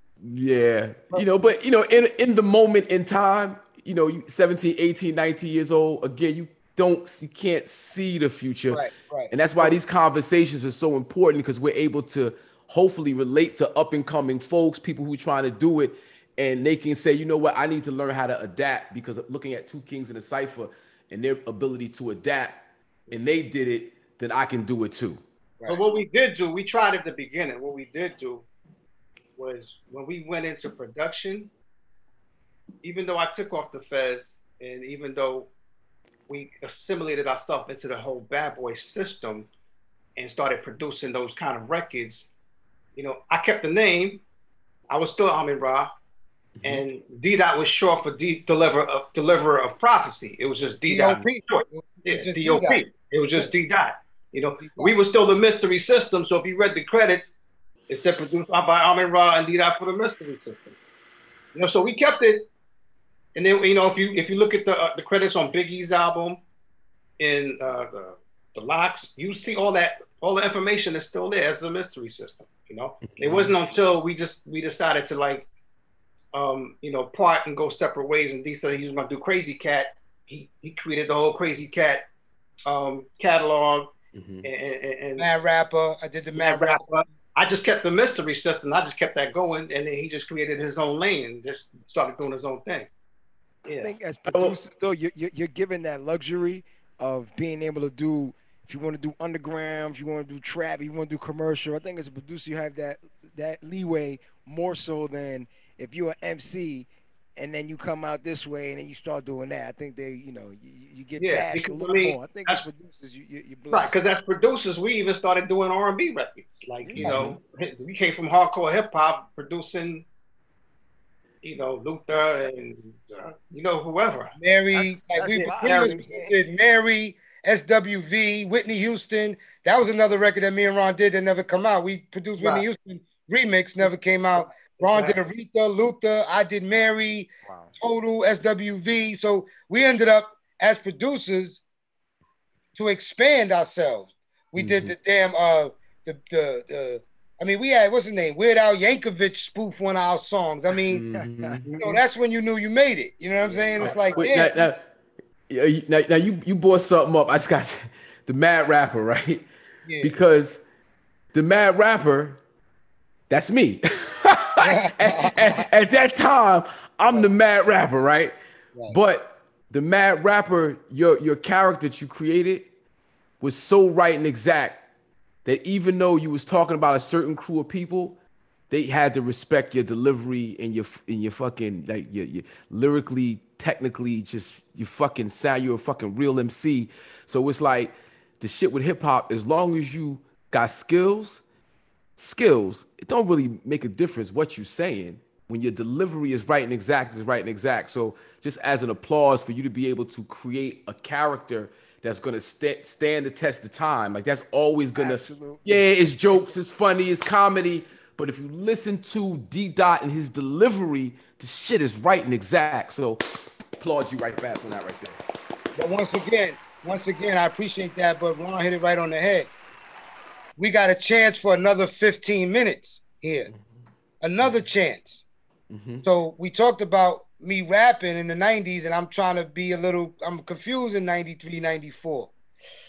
Yeah. You know, but you know, in in the moment in time, you know, you 17, 18, 19 years old, again, you don't you can't see the future. Right, right. And that's why these conversations are so important because we're able to hopefully relate to up and coming folks, people who are trying to do it, and they can say, you know what, I need to learn how to adapt because looking at two kings in a cipher and their ability to adapt, and they did it, then I can do it too. But what we did do, we tried at the beginning. What we did do was when we went into production, even though I took off the fez, and even though we assimilated ourselves into the whole bad boy system and started producing those kind of records, you know, I kept the name. I was still Amen-Ra, and D Dot was short for D deliver of deliverer of prophecy. It was just D Dot. D.O.P.. It was Yeah, just DOP. D-Dot. It was just D Dot. You know, we were still the mystery system. So if you read the credits, it said produced by Amen-Ra and D Dot for the mystery system. You know, so we kept it. And then you know, if you if you look at the uh, the credits on Biggie's album, in uh, the the locks, you see all that all the information is still there as a mystery system. You know, it wasn't until we just we decided to like, um, you know, plot and go separate ways. And D said he was gonna do Crazy Cat. He he created the whole Crazy Cat um, catalog. And, and, and Mad Rapper. I did the Mad, Mad Rapper. Rapper. I just kept the mystery system. I just kept that going, and then he just created his own lane and just started doing his own thing. I think as producers, though, you're, you're, you're given that luxury of being able to do, if you want to do underground, if you want to do trap, if you want to do commercial. I think as a producer, you have that that leeway more so than if you're an MC and then you come out this way and then you start doing that. I think they, you know, you, you get Yeah, dashed a little I mean, more. I think as that's- producers, you, you, you're Right, because as producers, we even started doing R and B records. Like you know, we came from hardcore hip hop, producing, you know, Luther and uh, you know whoever. Mary, That's- like that's we fire, pretty you know much what I'm saying? did Mary, SWV, Whitney Houston. That was another record that me and Ron did that never come out. We produced Whitney Right. Houston remix, never came out. Ron did Aretha, Luther, I did Mary, Total, SWV. So we ended up as producers to expand ourselves. We did the damn uh the the the I mean we had what's his name? Weird Al Yankovic spoof one of our songs. I mean, you know, that's when you knew you made it. You know what I'm saying? It's like Wait, now, now, yeah, now, now you you brought something up. I just got the Mad Rapper, right? Yeah. Because the Mad Rapper, that's me. at, at- at that time, I'm the Mad Rapper, right? But the Mad Rapper, your your character that you created, was so right and exact that even though you was talking about a certain crew of people, they had to respect your delivery and your and your fucking like your, your lyrically, technically, just you fucking sound. You're a fucking real MC. So it's like the shit with hip hop. As long as you got skills, skills, it don't really make a difference what you're saying when your delivery is right and exact is right and exact. So just as an applause for you to be able to create a character that's gonna st- stand the test of time. Like that's always gonna. Absolutely. Yeah, it's jokes, it's funny, it's comedy. But if you listen to D Dot and his delivery, the shit is right and exact. So applaud you right fast on that right there. But once again, once again, I appreciate that. But Ron hit it right on the head. We got a chance for another 15 minutes here. Mm-hmm. Another mm-hmm. chance. Mm-hmm. So we talked about me rapping in the 90s, and I'm trying to be a little, I'm confused in 93, 94.